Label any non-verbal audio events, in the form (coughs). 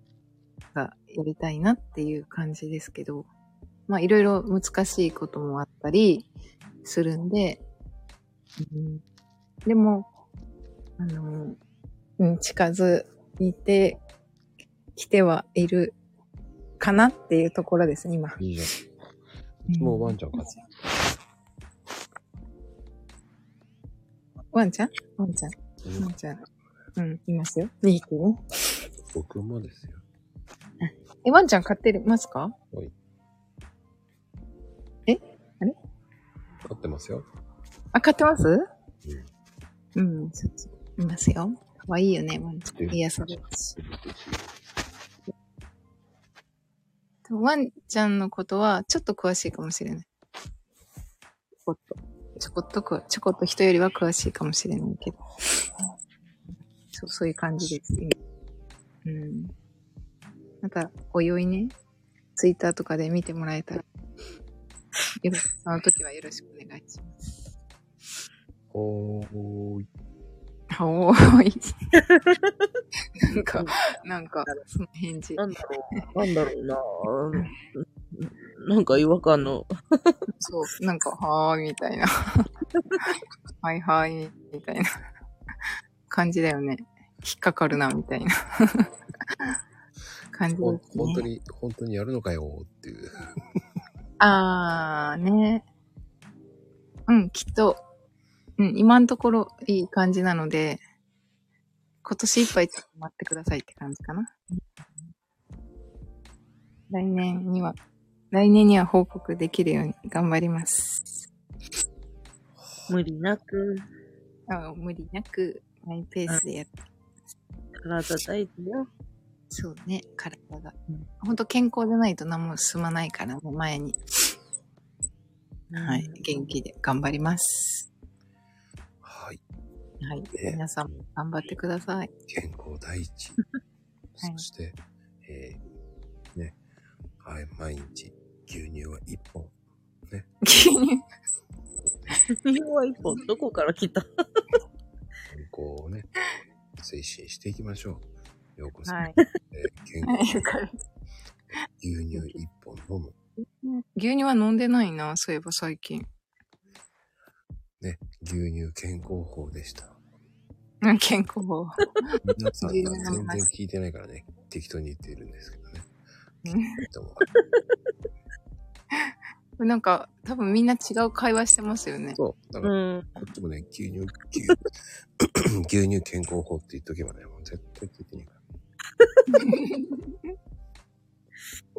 がやりたいなっていう感じですけど、まあいろいろ難しいこともあったりするんで、うん、でも、あの、うん、近づいてきてはいるかなっていうところですね、今。いいじゃん。もうワンちゃん飼ってるワンちゃんワンちゃんワンちゃん。うん、いますよ。2匹ね。僕もですよ。え、ワンちゃん飼ってますか飼ってますよ。あ、買ってますうん、そうそういますよ。可愛いよね、ワンちゃん。癒されるし。でもワンちゃんのことは、ちょっと詳しいかもしれない。ちょこっと。ちょこっとく、ちょこっと人よりは詳しいかもしれないけど。そう、そういう感じです、今うん。なんか、おいおいね、ツイッターとかで見てもらえたら、よろその時はよろしくお願いします。おーい。おーい。 (laughs) なんか、なんか、その返事。なんだろう。なんだろうな。なんか違和感の。そう、なんか、はーい、みたいな。 (laughs) はいはい、みたいな感じだよね。引っかかるな、みたいな感じほんです本当ね。に、本当にやるのかよっていう。あー、ね。うん、きっと、うん、今のところいい感じなので、今年いっぱいちょっと待ってくださいって感じかな。来年には、来年には報告できるように頑張ります。無理なく、あ無理なくマイペースでやって、体大事よ。そうね、体が。ほんと健康でないと何も進まないから、もう前に。はい、元気で頑張ります。はい。はい、え皆さんも頑張ってください。 (laughs) 健康第一。はいそして、えー、ね。はい、毎日、牛乳は1本。牛乳日本は一本、どこから来た健康をね、推進していきましょう。ようこさん、はい。えー健康、牛乳1本飲む。 (laughs) 牛乳は飲んでないな、そういえば最近。 (laughs) 牛乳健康法で (laughs) した。うん健康法。 (laughs) 皆さんが全牛乳飲みま然す聞いてないからね、適当に言っているんですけど (laughs) ね。どうもなんか、多分みんな違う会話してますよね。 (laughs) そう。だうから、ん。こっちもね、牛 (coughs) 乳、牛牛乳健康法って言っとけばね、もう絶対聞いてないから。